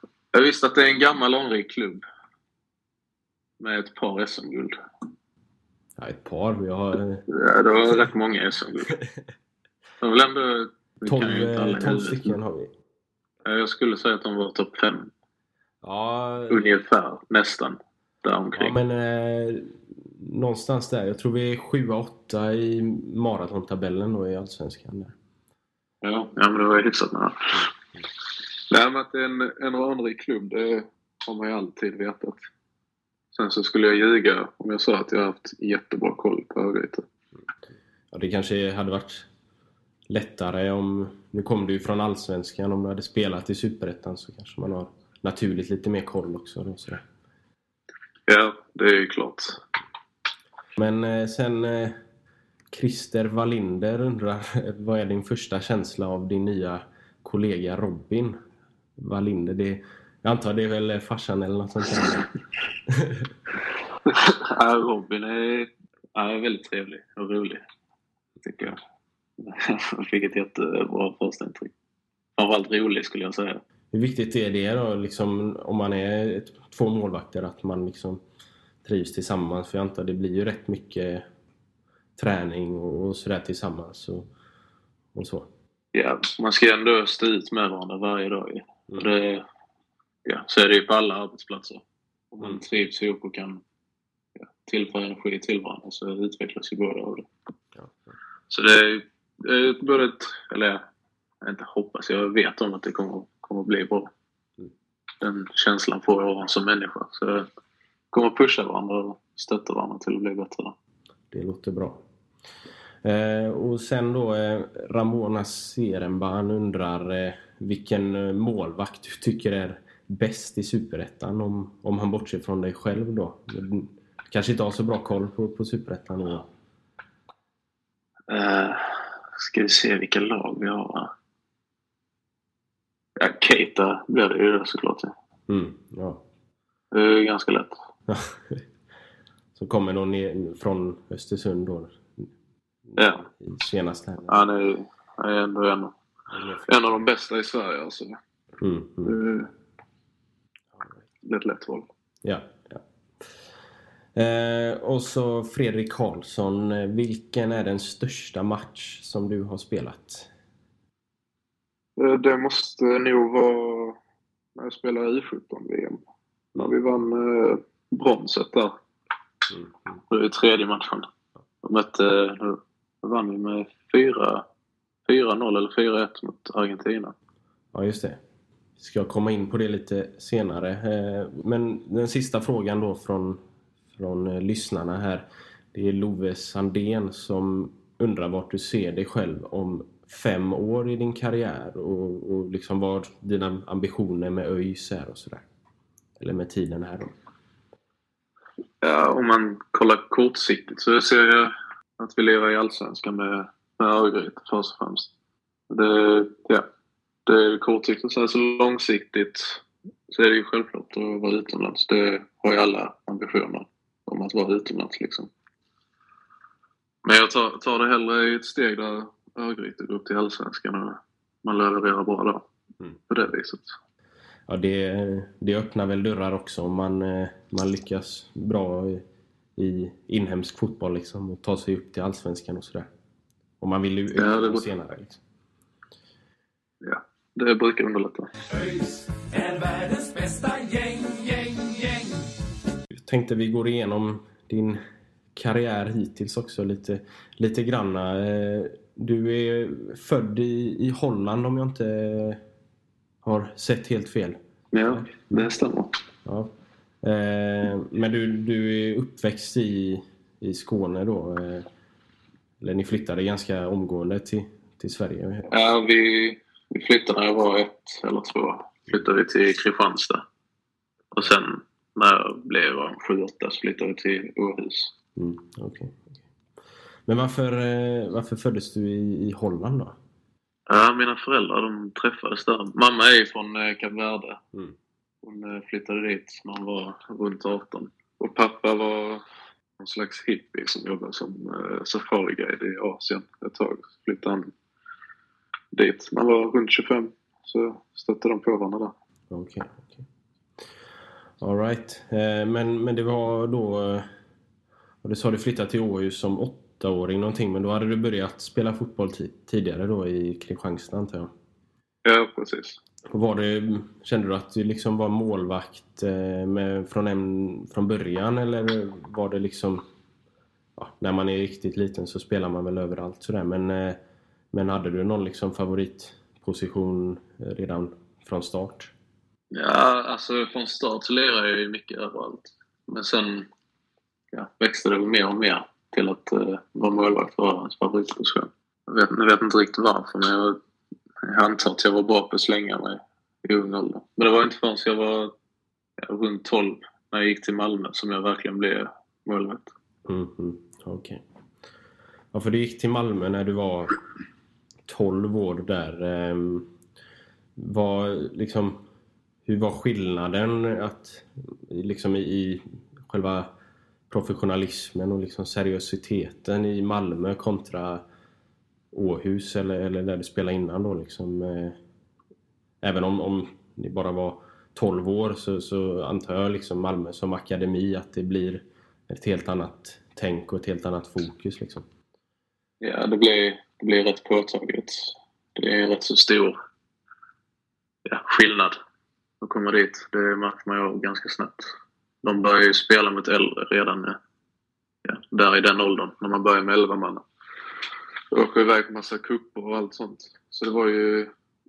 Jag visste att det är en gammal anrik klubb. Med ett par SM-guld. Ja, ett par. Vi har eh, Ja, det var rätt många SM-guld. Var väl ändå... vi 12, kan ju inte alla eh, i 12 huvudet. stycken. Har vi. Ja, Jag skulle säga att de var topp fem. Ja, Ungefär. Nästan. ja Däromkring. men eh, någonstans där. Jag tror vi är 7-8 i maratontabellen då i Allsvenskan. Där. Ja, ja men det var ju hyfsat nära. Nej, men att det är en, en anrik klubb, det har man ju alltid vetat. Sen så skulle jag ljuga om jag sa att jag har haft jättebra koll på Örgryte. Ja, det kanske hade varit lättare om... Nu kom du ju från Allsvenskan. Om du hade spelat i Superettan så kanske man har naturligt lite mer koll också. Då, sådär. Ja, det är ju klart. Men eh, sen... Eh, Christer Wallinder undrar vad är din första känsla av din nya kollega Robin Wallinder? Det, jag antar det är väl farsan eller något sånt där? ja, Robin är, är väldigt trevlig och rolig. Tycker jag. Jag fick ett jättebra första intryck. Framförallt rolig skulle jag säga. Hur viktigt är det då, liksom, om man är två målvakter, att man liksom trivs tillsammans? För jag antar det blir ju rätt mycket träning och, och sådär tillsammans och, och så. Ja, man ska ju ändå stå ut med varandra varje dag. ju. Och Mm. det, ja, så är det ju på alla arbetsplatser. Om man Mm. trivs ihop och kan ja, tillföra energi till varandra så utvecklas ju båda av det. Ja. Så det är, det är både ett, eller jag inte hoppas, jag vet om att det kommer, kommer att bli bra. Mm. Den känslan får jag som människa. Så kommer pusha varandra och stötta varandra till att bli bättre. Det låter bra. Eh, och sen då eh, Ramona Serenban undrar eh, vilken eh, målvakt du tycker är bäst i Superettan om, om han bortser från dig själv då. Du kanske inte har så bra koll på, på Superettan då. Uh, ska vi se vilka lag vi har. Ja, Keita blir det ju då såklart. Mm, ja. Det är ganska lätt. Så kommer någon ner från Östersund då. Ja. Senast här. Han är, han är ändå en, en av de bästa i Sverige alltså. Mm, mm. Det är ett lätt val. Ja, ja. Eh, och så Fredrik Karlsson. eh, Vilken är den största match som du har spelat? Eh, Det måste nog vara när jag spelade U17-VM. När vi vann eh, bronset där. Mm. Det är tredje matchen. De mötte, nu vann vi med 4 4-0 eller 4-1 mot Argentina. Ja, just det. Ska jag komma in på det lite senare. Eh, Men den sista frågan då från, från eh, lyssnarna här. Det är Love Sandén som undrar vart du ser dig själv om fem år i din karriär och, och liksom vad dina ambitioner med ÖIS är och sådär. Eller med tiden här då. Ja, om man kollar kortsiktigt så ser jag att vi lever i Allsvenskan med, med Örgryte först och främst. Det, ja, det är kortsiktigt. Sen så långsiktigt så är det ju självklart att vara utomlands. Det har ju alla ambitioner om att vara utomlands liksom. Men jag tar, tar det hellre i ett steg där Örgryte går upp till Allsvenskan och man levererar bra där. Mm. För det viset. Ja, det, det öppnar väl dörrar också om man, eh, man lyckas bra i, i inhemsk fotboll liksom och ta sig upp till Allsvenskan och sådär. Om man vill ju Ja, det senare. Liksom. Ja, det brukar underlätta. ÖIS är världens bästa gäng, gäng, gäng. Jag tänkte vi går igenom din karriär hittills också lite, lite granna. Eh, Du är född i, i Holland om jag inte har sett helt fel. Ja, det stämmer. Ja. Eh, Men du, du är uppväxt i, i Skåne då? eh, Eller ni flyttade ganska omgående till, till Sverige? Ja, vi, vi flyttade när jag var ett eller två. Flyttade vi till Kristianstad. Och sen när jag blev sju, åtta så flyttade vi till Åhus. Mm, okej. Men varför, eh, varför föddes du i, i Holland då? Ja, mina föräldrar de träffades där. Mamma är från eh, Kap Verde. Mm. Hon eh, flyttade dit när hon var runt 18. Och pappa var någon slags hippie som jobbade som eh, safariguide i Asien ett tag. Så flyttade han dit. när han var runt 25. Så stötte de på varandra där. Okej, okej. Alright. Men, men det var då... Du sa du flyttade till Åhus som åttaåring någonting, men då hade du börjat spela fotboll ti- tidigare då i Kristianstad antar jag? Ja, precis. Och var det, kände du att du liksom var målvakt eh, med, från, en, från början eller var det liksom... Ja, när man är riktigt liten så spelar man väl överallt sådär men, eh, men hade du någon liksom favoritposition redan från start? Ja, alltså från start så lirade jag ju mycket överallt. Men sen ja, växte det väl mer och mer till att uh, vara målvakt var hans favoritposition. Jag vet, jag vet inte riktigt varför men jag, jag antar att jag var bra på att slänga mig i ung ålder. Men det var inte förrän jag var ja, runt 12 när jag gick till Malmö som jag verkligen blev målvakt. Mm, mm, Okej. Ja, för du gick till Malmö när du var 12 år där. ehm, Var liksom, hur var skillnaden att, liksom i, i själva professionalismen och liksom seriositeten i Malmö kontra Åhus eller, eller där du spelade innan då liksom? eh, Även om, om ni bara var 12 år så, så antar jag liksom Malmö som akademi att det blir ett helt annat tänk och ett helt annat fokus liksom. Ja, det blir det blir rätt påtagligt. Det är rätt så stor ja, skillnad att komma dit. Det märker man ju ganska snabbt. De börjar ju spela mot äldre redan ja, där i den åldern, när man börjar med 11 man. Åker iväg på massa kupper och allt sånt. Så det var ju...